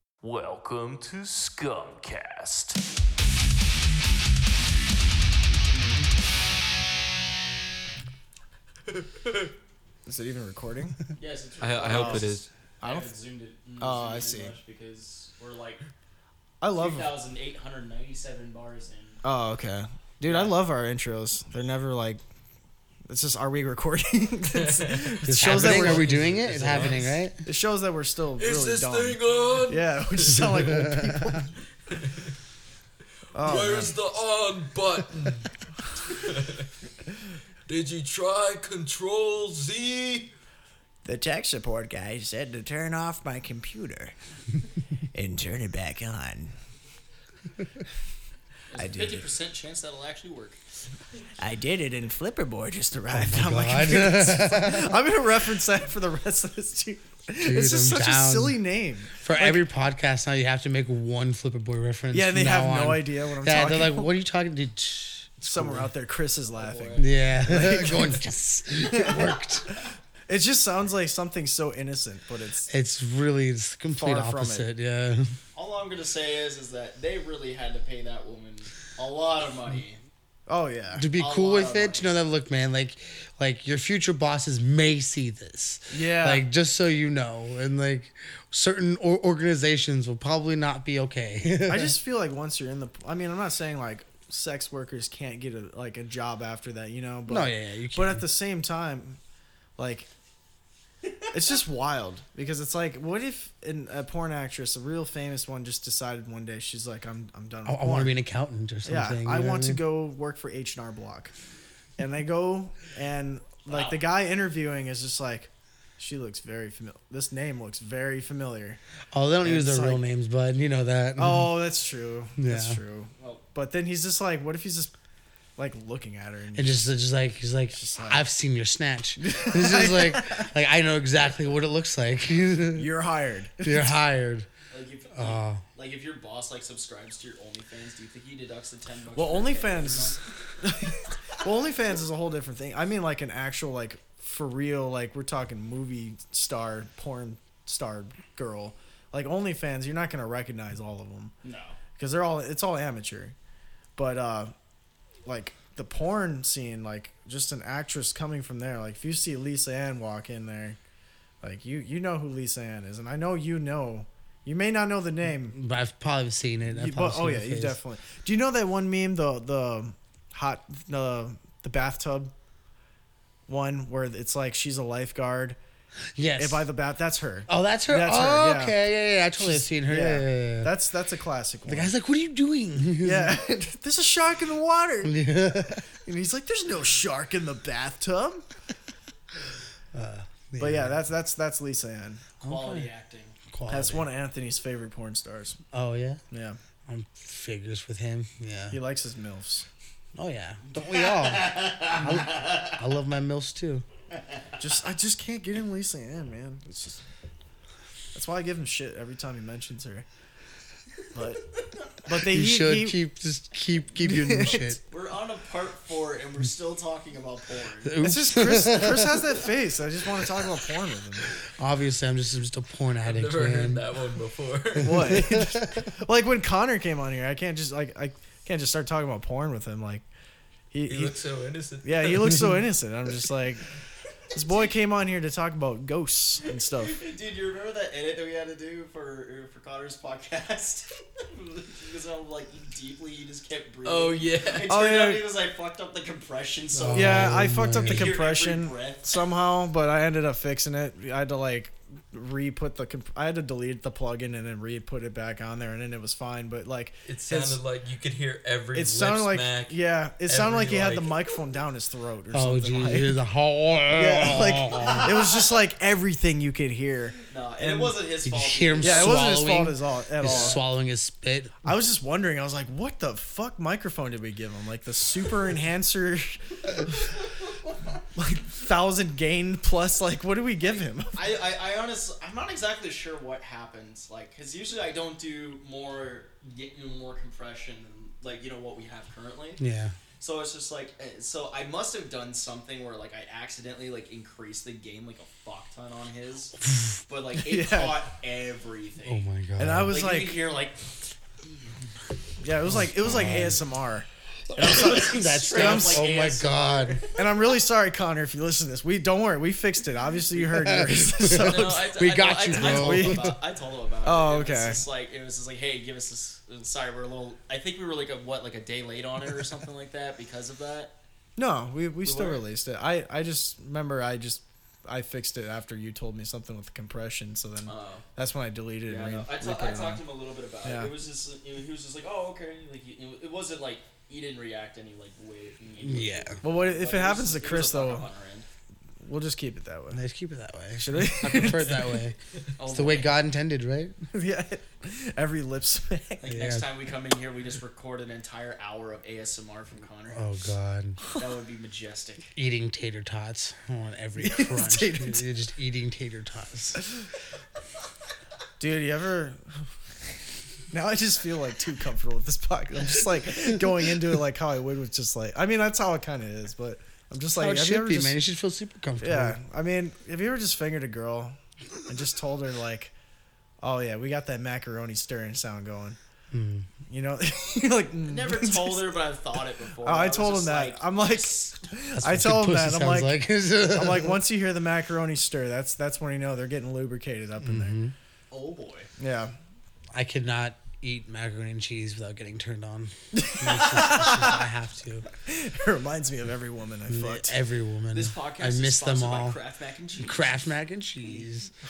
Welcome to Scumcast. Is it even recording? Yes, it's I, I hope it is. I I don't. haven't zoomed it. mm, Oh, zoomed I in see. Much because we're like I love. 2,897 bars in. Oh, okay, dude. I love our intros. They're never like. It's just, are we recording? It's- it shows that happening? we're. Are we doing it? It's happening, right? It shows that we're still really dumb. on? Yeah, we just sound like old people. Oh, Where's the on button? Did you try Control Z? The tech support guy said to turn off my computer and turn it back on. There's a did it. 50% chance that'll actually work. I did it, and Flipperboard just arrived on Oh my computer. I'm gonna reference that for the rest of this. Dude, it's just I'm such a down. silly name. For every podcast now, you have to make one Flipper Boy reference. Yeah, they from have now no on. idea what I'm yeah, talking. they're like, about. "What are you talking to?" Tch. Somewhere out there, Chris is laughing. Yeah, going. Yes, it worked. It just sounds like something so innocent, but it's It's really it's the complete Far from it. opposite. Yeah, All I'm gonna say is, is that they really had to pay that woman a lot of money. oh yeah, to be A cool lot with of it, to know that look, man, like, like your future bosses may see this. Yeah. like just so you know, and like certain or- organizations will probably not be okay. I just feel like once you're in the, I mean, I'm not saying like sex workers can't get a like a job after that, you know. But, No, yeah, yeah, you But can. at the same time, like, it's just wild because it's like, what if an, a porn actress, a real famous one, just decided one day she's like, I'm I'm done. With I, I want to be an accountant or Yeah, something. I you know want what to mean? go work for H and R Block, and they go and like the guy interviewing is just like, she looks very familiar. This name looks very familiar. Oh, they don't use their It's real like- names, but you know that. Oh, that's true. That's Yeah. true. Well- But then he's just like, what if he's just like looking at her and And just, just like he's like, like- I've seen your snatch. This is like, like I know exactly what it looks like. You're you're hired. hired. Like if, Uh, like if your boss like subscribes to your OnlyFans, do you think he deducts the 10 bucks? Well, for your credit every OnlyFans. well, OnlyFans is a whole different thing. I mean, like an actual like for real like we're talking movie star, porn star girl. Like OnlyFans, you're not gonna recognize all of them. month? No. because they're all it's all amateur but uh like the porn scene like just an actress coming from there like if you see lisa ann walk in there like you you know who lisa ann is and i know you know you may not know the name but I've probably seen it. I've you- probably but, oh seen yeah the you face. definitely do you know that one meme the the hot the the bathtub one where it's like she's a lifeguard Yes. and by the bath that's her oh, that's her. That's her, oh, yeah. okay. Yeah, yeah. I totally have seen her. Yeah, yeah, Oh, yeah, yeah. that's that's a classic one the guy's like, "What are you doing?" Yeah, there's a shark in the water. and he's like, "There's no shark in the bathtub." Uh, But yeah, that's that's that's Lisa Ann. Quality acting. Quality. That's one of Anthony's favorite porn stars. Oh yeah. Yeah, I'm figures with him. Yeah. he likes his milfs. Oh yeah. Don't we all? I, I love my milfs too. Just I just can't get in Lisa Ann, man. It's just that's why I give him shit every time he mentions her. But but they You he- should he- keep just keep keep your new shit. We're on a part four and we're still talking about porn. It's just Chris. Chris has that face. I just want to talk about porn with him. Obviously, I'm just, I'm just a porn addict, Never man. heard that one before. What? like when Connor came on here, I can't just like I can't just start talking about porn with him. Like he, You he- look so innocent. yeah, he looks so innocent. I'm just like this boy came on here to talk about ghosts and stuff. Dude, you remember that edit that we had to do for er, for Connor's podcast? because I'm like deeply, he just kept breathing. Oh yeah. It turned Oh, yeah. out he was like fucked up the compression so Yeah, Oh I fucked up my. the Hear every compression breath. somehow, but I ended up fixing it. I had to like re-put the comp- I had to delete the plugin and then re-put it back on there, and then it was fine. But like It sounded it's- like you could hear every it sounded lip like smack. yeah, it sounded every, like he had the like- microphone down his throat or Oh, something. geez, like- it is a whole. Yeah, like it was just like everything you could hear. No, and, it wasn't his you fault. hear him either. Yeah, it wasn't his fault Swallowing. as all, at all. He's swallowing his spit. I was just wondering. I was like, what the fuck microphone did we give him? Like the super enhancer, like thousand gain plus. Like, what do we give him? I, I, I honestly, I'm not exactly sure what happens. Like, because usually I don't do more, get you know, more compression than, like, you know, what we have currently. Yeah. So it's just like, eh, so I must have done something where, like, I accidentally, like, increased the game, like, a fuck ton on his. but, like, it Yeah. caught Oh everything. my god. And I was like, like, you could hear, like, yeah, it was like it was like ASMR. That's straight up, oh like, my ASMR. god. And I'm really sorry, Connor, if you listen to this. We don't worry, we fixed it. Obviously, you heard yours. So No, I, We I, got I, you, I, bro. told him about, I told him about Oh, it. It was okay. just like it was just like, hey, give us this. and Sorry, we're a little. I think we were like a what, like a day late on it or something like that because of that. no, we, we still were. released it. I I just remember I just I fixed it after you told me something with the compression. So then Oh. that's when I deleted Yeah, it. I, and know. re- I, ta- re-put I it talked on. to him a little bit about Yeah. it. It was just, you know, he was just like, oh, okay. Like, he, it wasn't like he didn't react any like way. Yeah. Well, what if Like, it was happens just- to was Chris a fuck though? up on our end. We'll just keep it that way. Let's keep it that way. Should I? I prefer it that way. Oh, It's the way God intended, right? yeah. Every lip smack. Like Yeah. next time we come in here, we just record an entire hour of ASMR from Connor. Oh god. That would be majestic. Eating tater tots on every crunch. Tater You're just eating tater tots. Dude, you ever? Now I just feel like too comfortable with this podcast. I'm just like going into it like how I would with just like I mean that's how it kind of is, but I'm just like How it have you should ever be, just- man. You should feel super comfortable. yeah. I mean, have you ever just fingered a girl and just told her like, oh yeah, we got that macaroni stirring sound going. Hmm. You know, you're like mm. Never told her, but I've thought it before. Oh, I was told him just that. like, I'm like, That's I what told him pussy that. I'm sounds like, I'm like, once you hear the macaroni stir, that's that's when you know they're getting lubricated up in Mm-hmm. oh boy. there. Yeah. I could not eat macaroni and cheese without getting turned on. It's just- it's just- I have to. It reminds me of every woman I Mm-hmm. fucked. Every woman. This podcast I is miss them sponsored by all. Kraft Mac and Cheese. Kraft mac and cheese.